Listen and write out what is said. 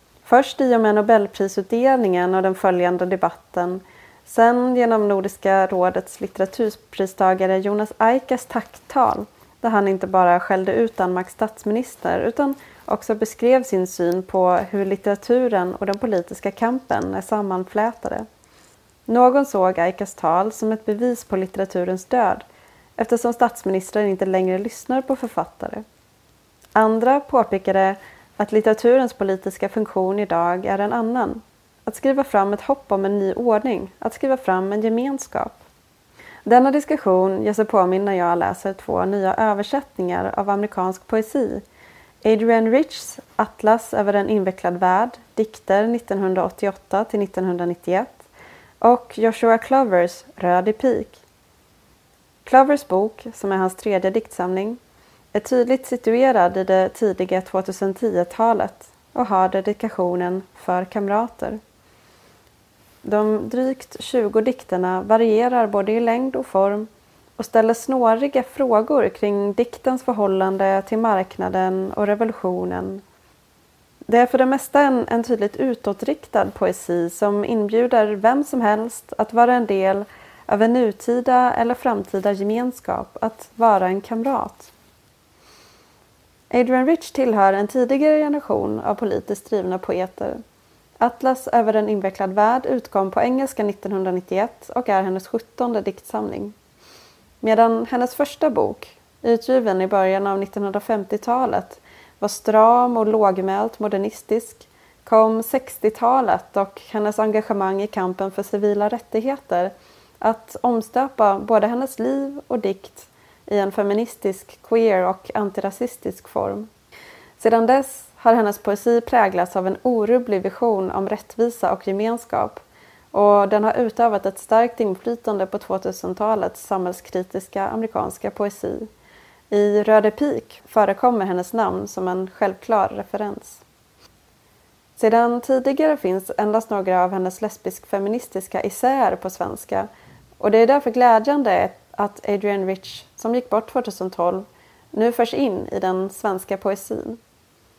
Först i och med Nobelprisutdelningen och den följande debatten. Sen genom Nordiska rådets litteraturpristagare Jonas Aikas tacktal där han inte bara skällde ut Danmarks statsminister utan också beskrev sin syn på hur litteraturen och den politiska kampen är sammanflätade. Någon såg Aikas tal som ett bevis på litteraturens död eftersom statsministrar inte längre lyssnar på författare. Andra påpekade att litteraturens politiska funktion idag är en annan. Att skriva fram ett hopp om en ny ordning, att skriva fram en gemenskap. Denna diskussion gör sig påminn när jag läser två nya översättningar av amerikansk poesi. Adrian Richs Atlas över en invecklad värld, dikter 1988 till 1991 och Joshua Clovers Röd i pik. Clovers bok, som är hans tredje diktsamling, är tydligt situerad i det tidiga 2010-talet och har dedikationen För kamrater. De drygt 20 dikterna varierar både i längd och form och ställer snåriga frågor kring diktens förhållande till marknaden och revolutionen. Det är för det mesta en, en tydligt utåtriktad poesi som inbjuder vem som helst att vara en del över nutida eller framtida gemenskap, att vara en kamrat. Adrian Rich tillhör en tidigare generation av politiskt drivna poeter. Atlas över en invecklad värld utkom på engelska 1991 och är hennes sjuttonde diktsamling. Medan hennes första bok, utgiven i början av 1950-talet, var stram och lågmält modernistisk kom 60-talet och hennes engagemang i kampen för civila rättigheter att omstöpa både hennes liv och dikt i en feministisk, queer och antirasistisk form. Sedan dess har hennes poesi präglats av en orubblig vision om rättvisa och gemenskap och den har utövat ett starkt inflytande på 2000-talets samhällskritiska amerikanska poesi. I Röde pik förekommer hennes namn som en självklar referens. Sedan tidigare finns endast några av hennes lesbisk-feministiska essäer på svenska och det är därför glädjande att Adrian Rich, som gick bort 2012, nu förs in i den svenska poesin.